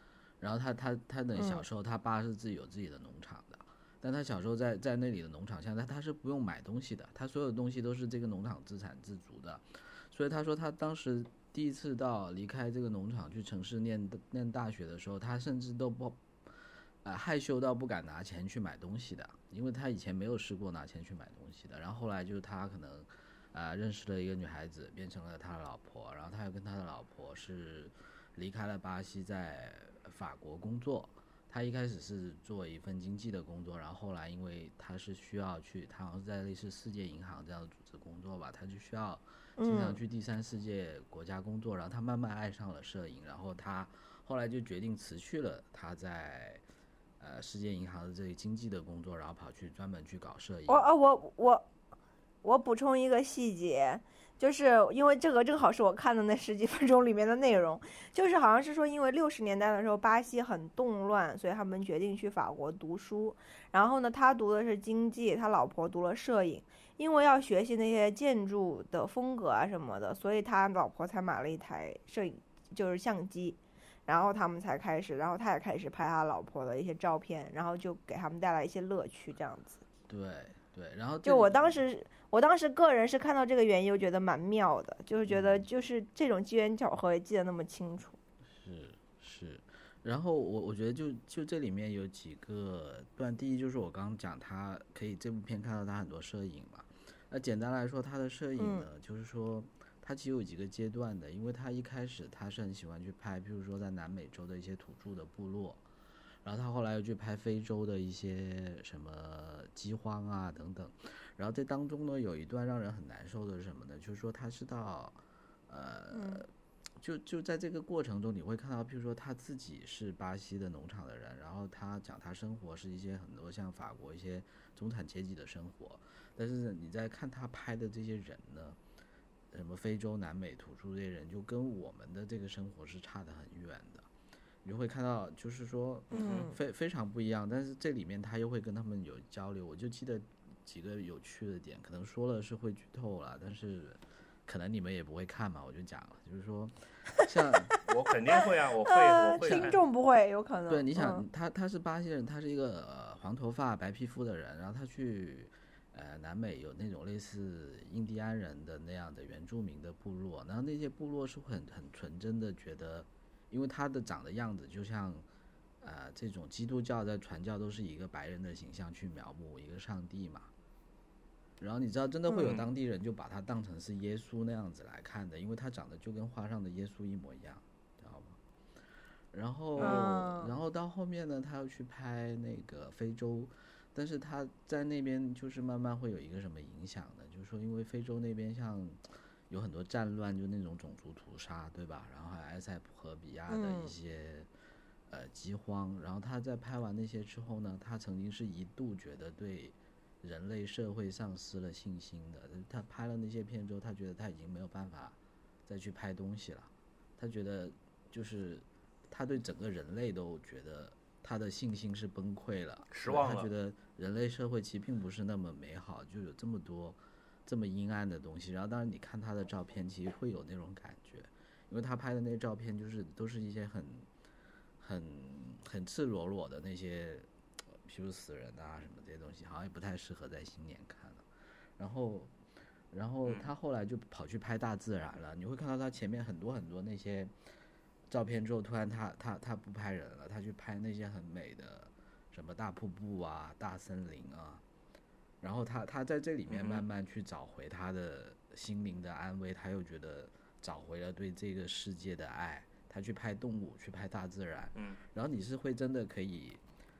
然后他他他的小时候，他爸是自己有自己的农场的。但他小时候在在那里的农场下，他他是不用买东西的，他所有东西都是这个农场自产自足的，所以他说他当时第一次到离开这个农场去城市念念大学的时候，他甚至都不，呃害羞到不敢拿钱去买东西的，因为他以前没有试过拿钱去买东西的。然后后来就是他可能，呃认识了一个女孩子，变成了他的老婆，然后他又跟他的老婆是离开了巴西，在法国工作。他一开始是做一份经济的工作，然后后来因为他是需要去，他好像是在类似世界银行这样的组织工作吧，他就需要经常嗯去第三世界国家工作，然后他慢慢爱上了摄影，然后他后来就决定辞去了他在呃世界银行的这个经济的工作，然后跑去专门去搞摄影。我啊我我我补充一个细节，就是因为这个正好是我看的那十几分钟里面的内容，就是好像是说，因为六十年代的时候巴西很动乱，所以他们决定去法国读书。然后呢，他读的是经济，他老婆读了摄影。因为要学习那些建筑的风格啊什么的，所以他老婆才买了一台摄影，就是相机。然后他们才开始，然后他也开始拍他老婆的一些照片，然后就给他们带来一些乐趣，这样子。对对，然后就我当时，我当时个人是看到这个原因，我觉得蛮妙的，就是觉得就是这种机缘巧合也记得那么清楚。是是，然后我我觉得就就这里面有几个段，第一就是我刚刚讲他可以这部片看到他很多摄影嘛，那简单来说他的摄影嗯呢，就是说他其实有几个阶段的，因为他一开始他是很喜欢去拍，譬如说在南美洲的一些土著的部落。然后他后来又去拍非洲的一些什么饥荒啊等等，然后这当中呢有一段让人很难受的是什么呢？就是说他是到，呃，嗯就就在这个过程中，你会看到，譬如说他自己是巴西的农场的人，然后他讲他生活是一些很多像法国一些中产阶级的生活，但是你在看他拍的这些人呢，什么非洲、南美土著这些人，就跟我们的这个生活是差得很远的。你就会看到，就是说，嗯非非常不一样。但是这里面他又会跟他们有交流，我就记得几个有趣的点，可能说了是会剧透了，但是可能你们也不会看嘛，我就讲了，就是说，像 我肯定会啊，我会，呃我，会听。众不会有可能。对，你想嗯他他是巴西人，他是一个、呃、黄头发白皮肤的人，然后他去呃南美有那种类似印第安人的那样的原住民的部落，然后那些部落是会很很纯真的觉得，因为他的长的样子就像呃这种基督教在传教都是以一个白人的形象去描摹一个上帝嘛。然后你知道，真的会有嗯当地人就把他当成是耶稣那样子来看的，因为他长得就跟画上的耶稣一模一样，知道吗？然后，嗯然后到后面呢，他要去拍那个非洲，但是他在那边就是慢慢会有一个什么影响呢？就是说，因为非洲那边像有很多战乱，就那种种族屠杀，对吧？然后还有埃塞俄比亚的一嗯些、呃饥荒，然后他在拍完那些之后呢，他曾经是一度觉得对人类社会丧失了信心的。他拍了那些片之后，他觉得他已经没有办法再去拍东西了，他觉得就是他对整个人类都觉得他的信心是崩溃了，对失望了他觉得人类社会其实并不是那么美好，就有这么多这么阴暗的东西。然后当然你看他的照片，其实会有那种感觉，因为他拍的那些照片就是都是一些很很很赤裸裸的那些，呃譬如死人啊什么这些东西，好像也不太适合在新年看了。然后，然后嗯他后来就跑去拍大自然了。你会看到他前面很多很多那些照片之后，突然他他他不拍人了，他去拍那些很美的什么大瀑布啊、大森林啊。然后他他在这里面慢慢去找回他的心灵的安慰，他又觉得找回了对这个世界的爱。他去拍动物，去拍大自然，嗯，然后你是会真的可以